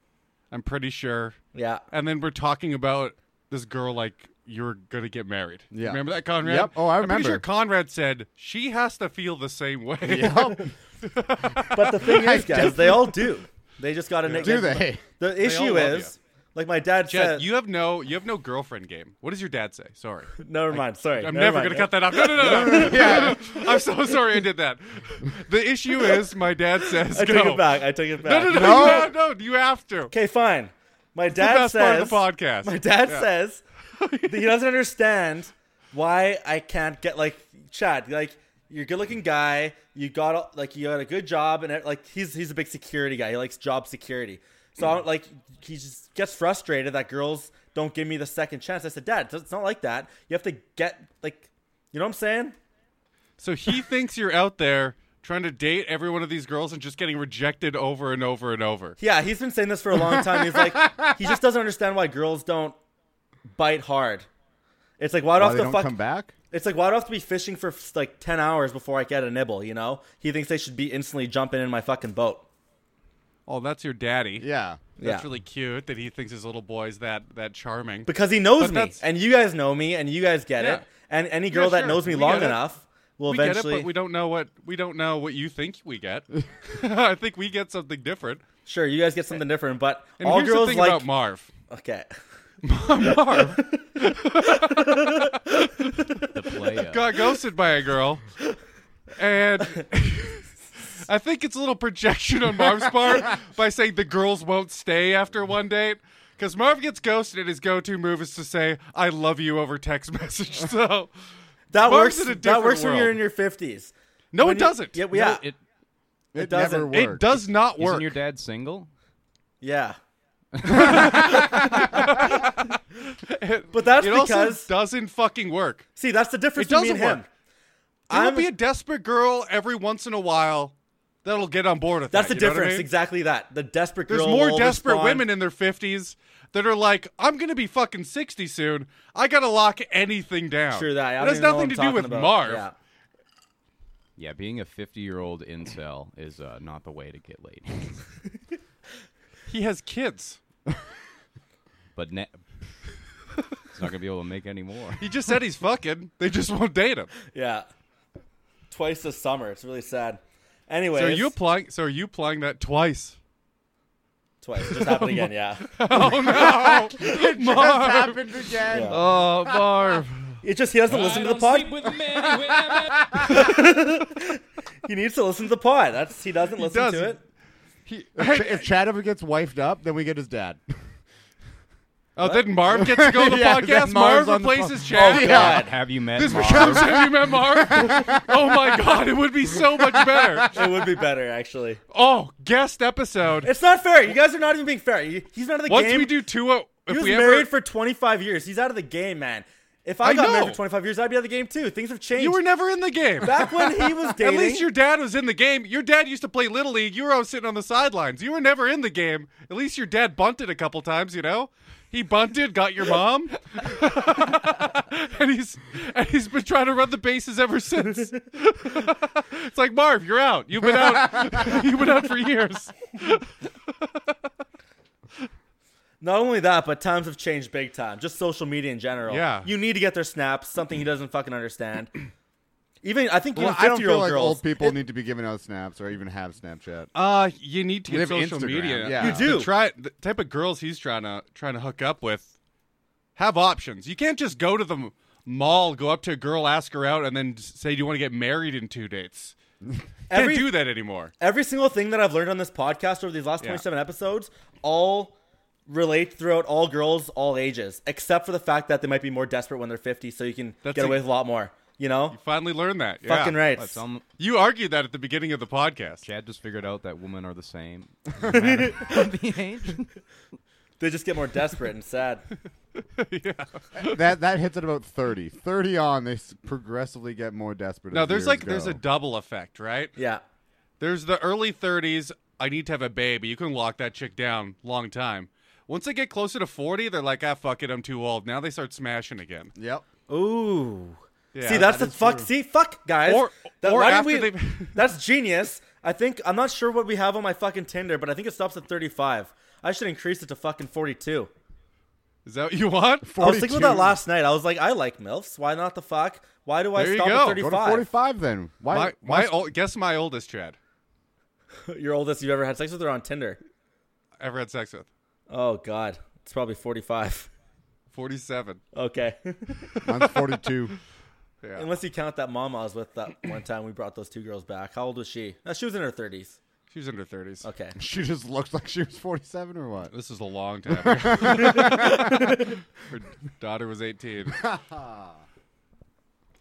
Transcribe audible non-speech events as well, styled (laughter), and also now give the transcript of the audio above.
I'm pretty sure. Yeah. And then we're talking about this girl like you're gonna get married. Yeah. Remember that, Conrad? Yep. Oh, I I'm pretty remember. sure Conrad said she has to feel the same way. Yep. (laughs) But the thing is, guys, they all do. They just got a nickname. Do they? (laughs) The issue love is, like my dad Chad, said. you have no you have no girlfriend game. What does your dad say? (laughs) Sorry. never mind. Sorry, I'm never gonna cut that out. No, (laughs) no, no, no. yeah. I'm so sorry I did that. The issue is my dad says I go. took it back. I took it No, back. no, no, no, no, You have to. Okay, fine. My the dad best says. part of the podcast. My dad says that he doesn't understand why I can't get like Chad. Like you're a good-looking guy. You got a- like you got a good job, and like he's he's a big security guy. He likes job security. So Mm. I don't, like he just gets frustrated that girls don't give me the second chance. I said, Dad, it's not like that. You have to get like, you know what I'm saying? So he thinks you're out there trying to date every one of these girls and just getting rejected over and over and over. Yeah, he's been saying this for a long time. He's like, he just doesn't understand why girls don't bite hard. It's like why do I Why have they to don't fuck? come back? It's like why do I have to be fishing for like ten hours before I get a nibble? You know, he thinks they should be instantly jumping in my fucking boat. Oh, that's your daddy. Yeah. That's yeah. really cute that he thinks his little boy's that that charming. because he knows But me, that's- and you guys know me, and you guys get Yeah. it. And any girl that sure. knows me We long get it. enough will we eventually. get it, but we don't know what we don't know what you think we (laughs) get. (laughs) I think we get something different. Sure, you guys get something different, but And all here's girls the thing like. about Marv. okay, (laughs) Marv The playa. (laughs) got ghosted by a girl, and (laughs) I think it's a little projection on Marv's part by saying the girls won't stay after one date. Because Marv gets ghosted, and his go-to move is to say "I love you" over text (laughs) message. So, that Mark's in a works. That different works when you're world. in your fifties. no, When it you- doesn't. Yeah, it, yeah, No, it, It, doesn't. never worked. does not work. isn't your dad single? (laughs) yeah. but that's it because also doesn't fucking work. see, that's the difference It between me doesn't and him. work. There I'm- will be a desperate girl every once in a while that'll get on board with That's that. the you know what I difference. mean? Exactly that. The desperate girl. There's more will desperate respond. women in their 50s that are like, I'm going to be fucking 60 soon. I got to lock anything down. True that. I It don't has even know nothing to what do I'm with talking about. Marv. Yeah. Yeah, being a 50 year old incel is uh, not the way to get laid. He has kids. but ne- he's not going to be able to make any (laughs) more. He just said he's fucking. They just won't date him. Yeah. Twice this summer. It's really sad. Anyway, So are you applying? So are you applying that twice? twice. It just happened again. (laughs) Yeah. Marv. happened again. Yeah. (laughs) Oh, Marv. It just he doesn't listen to the pod. Sleep with men who have He needs to listen to the pod. That's he doesn't listen doesn't. to it. (laughs) He- Ch- if Chad ever gets wifed up, then we get his dad. oh, then Marv gets to go (laughs) on the (laughs) Yeah, podcast. then Marv Marv's on the replaces Oh, Chad. God. Yeah. Have you met This Marv? becomes (laughs) Have You Met Marv? oh my god, it would be so much better. It would be better actually. Oh, guest episode. It's not fair. You guys are not even being fair. You- He's not out of the Once game. we do two, oh, he if was we married ever, for 25 years. He's out of the game, man. If I, I got know. married for 25 years, I'd be out of the game too. Things have changed. you were never in the game. back when he was (laughs) At dating. least your dad was in the game. Your dad used to play little league. You were always sitting on the sidelines. You were never in the game. At least your dad bunted a couple times. You know, he bunted, got your mom, (laughs) and he's and he's been trying to run the bases ever since. (laughs) it's like Marv, you're out. You've been out. (laughs) You've been out for years. Not only that, but times have changed big time. Just social media in general. Yeah. You need to get their snaps, something he doesn't fucking understand. (clears throat) Even I think Well, even I don't 50 year feel old like girls. old people need to be giving out snaps or even have Snapchat. Uh, you need to They get have social Instagram, media. yeah. You do. The, try, the type of girls he's trying to trying to hook up with have options. You can't just go to the m- mall, go up to a girl, ask her out, and then s- say, "Do you want to get married in two dates?" Can't Every- do that anymore. every single thing that I've learned on this podcast over these last Yeah. 27 episodes all relate throughout all girls, all ages, except for the fact that they might be more desperate when they're 50, so you can That's get a- away with a lot more. You know? Finally learned that. Yeah. Fucking right. But (laughs) some- You argued that at the beginning of the podcast. Chad just figured out that women are the same. no matter what the age. They just get more desperate and sad. that that hits at about 30. 30 on, they s- progressively get more desperate. No, as there's years like there's go. a double effect, right? Yeah. There's the early 30s. I need to have a baby. You can lock that chick down long time. Once they get closer to 40, they're like, ah, fuck it, I'm too old. Now they start smashing again. Yep. Ooh. Yeah, see, that's the fuck. See, fuck, guys. Or- or why didn't after we- they've- (laughs) that's genius. I think I'm not sure what we have on my fucking Tinder, but I think it stops at 35. I should increase it to fucking 42. Is that what you (laughs) want? (laughs) I was thinking about that 42. last night. I was like, I like milfs. Why not the fuck? Why do I There you stop go. at Go to Go 35? to 45 then. Why? My, why my ol guess my oldest Chad Your oldest you've ever had sex with or on Tinder? ever had sex with. Oh God, it's probably 45. Forty seven. (laughs) Okay, (laughs) mine's 42. (laughs) Yeah. unless you count that mom I was with that one time we brought those two girls back. How old was she? No, she was in her 30s. She was in her thirties. Okay, she just looks like she was 47 or (laughs) what? This is a long time. her daughter was eighteen.